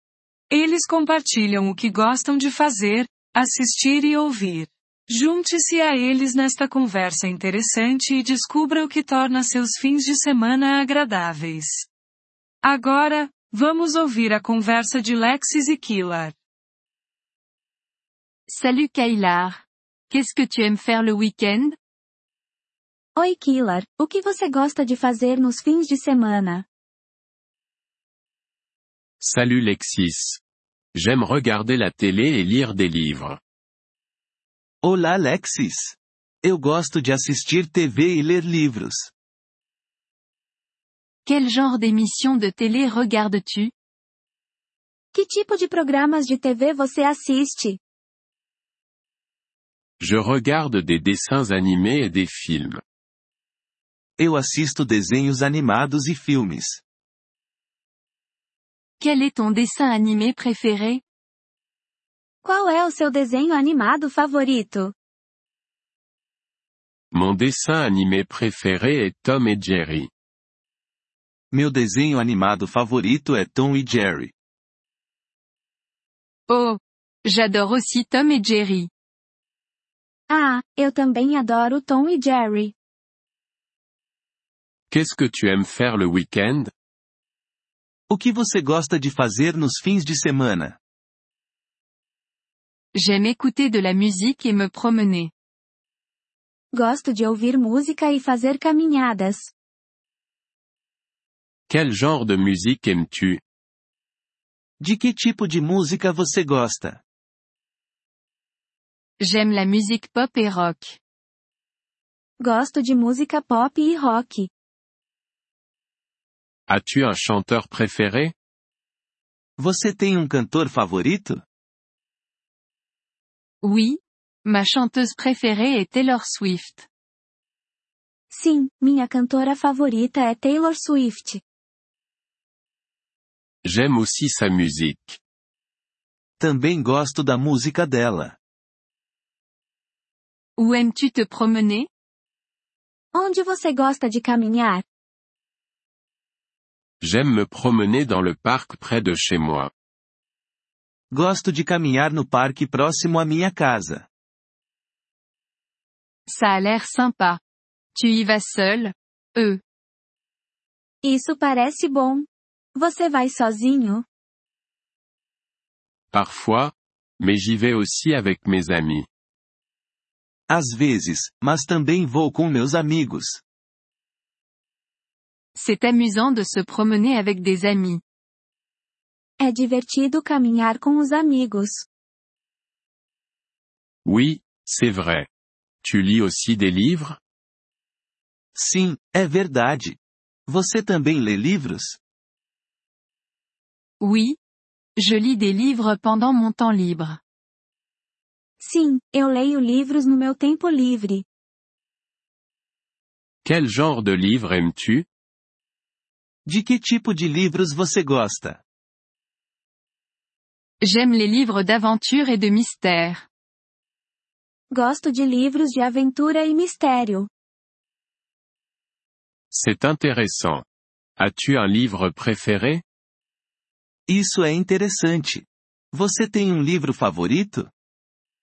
Eles compartilham o que gostam de fazer, assistir e ouvir. Junte-se a eles nesta conversa interessante e descubra o que torna seus fins de semana agradáveis. Agora, vamos ouvir a conversa de Lexis e Killer. Salut Kailar. Qu'est-ce que tu aimes faire le week-end? Oi Killer, o que você gosta de fazer nos fins de semana? Salut Lexis. J'aime regarder la télé et lire des livres. Olá, Alexis. Eu gosto de assistir TV e ler livros. Quel genre d'émission de télé regardes-tu? Que tipo de programas de TV você assiste? Je regarde des dessins animés et des films. Eu assisto desenhos animados e filmes. Quel est ton dessin animé préféré? Qual é o seu desenho animado favorito? Mon dessin animé préféré est Tom et Jerry. Meu desenho animado favorito é Tom e Jerry. Oh, j'adore aussi Tom et Jerry. Ah, eu também adoro Tom e Jerry. Qu'est-ce que tu aimes faire le week-end? O que você gosta de fazer nos fins de semana? J'aime écouter de la musique et me promener. Gosto de ouvir música e fazer caminhadas. Quel genre de musique aimes-tu? De que tipo de música você gosta? J'aime la musique pop et rock. Gosto de música pop e rock. As-tu un chanteur préféré? Você tem um cantor favorito? Oui, ma chanteuse préférée est Taylor Swift. Sim, minha cantora favorita é Taylor Swift. J'aime aussi sa musique. Também gosto da música dela. Où aimes-tu te promener? Onde você gosta de caminhar? J'aime me promener dans le parc près de chez moi. Gosto de caminhar no parque próximo à minha casa. Ça a l'air sympa. Tu y vas seul? Euh, Isso parece bom. Você vai sozinho? Parfois, mais j'y vais aussi avec mes amis. Às vezes, mas também vou com meus amigos. c'est amusant de se promener avec des amis. É divertido caminhar com os amigos. Oui, c'est vrai. Tu lis aussi des livres? Sim, é verdade. Você também lê livros? Oui. Je lis des livres pendant mon temps libre. Sim, eu leio livros no meu tempo livre. Quel genre de livre aimes-tu? De que tipo de livros você gosta? J'aime les livres d'aventure et de mystère. Gosto de livros de aventura e mistério. C'est intéressant. As-tu un livre préféré? Isso é interessante. Você tem um livro favorito?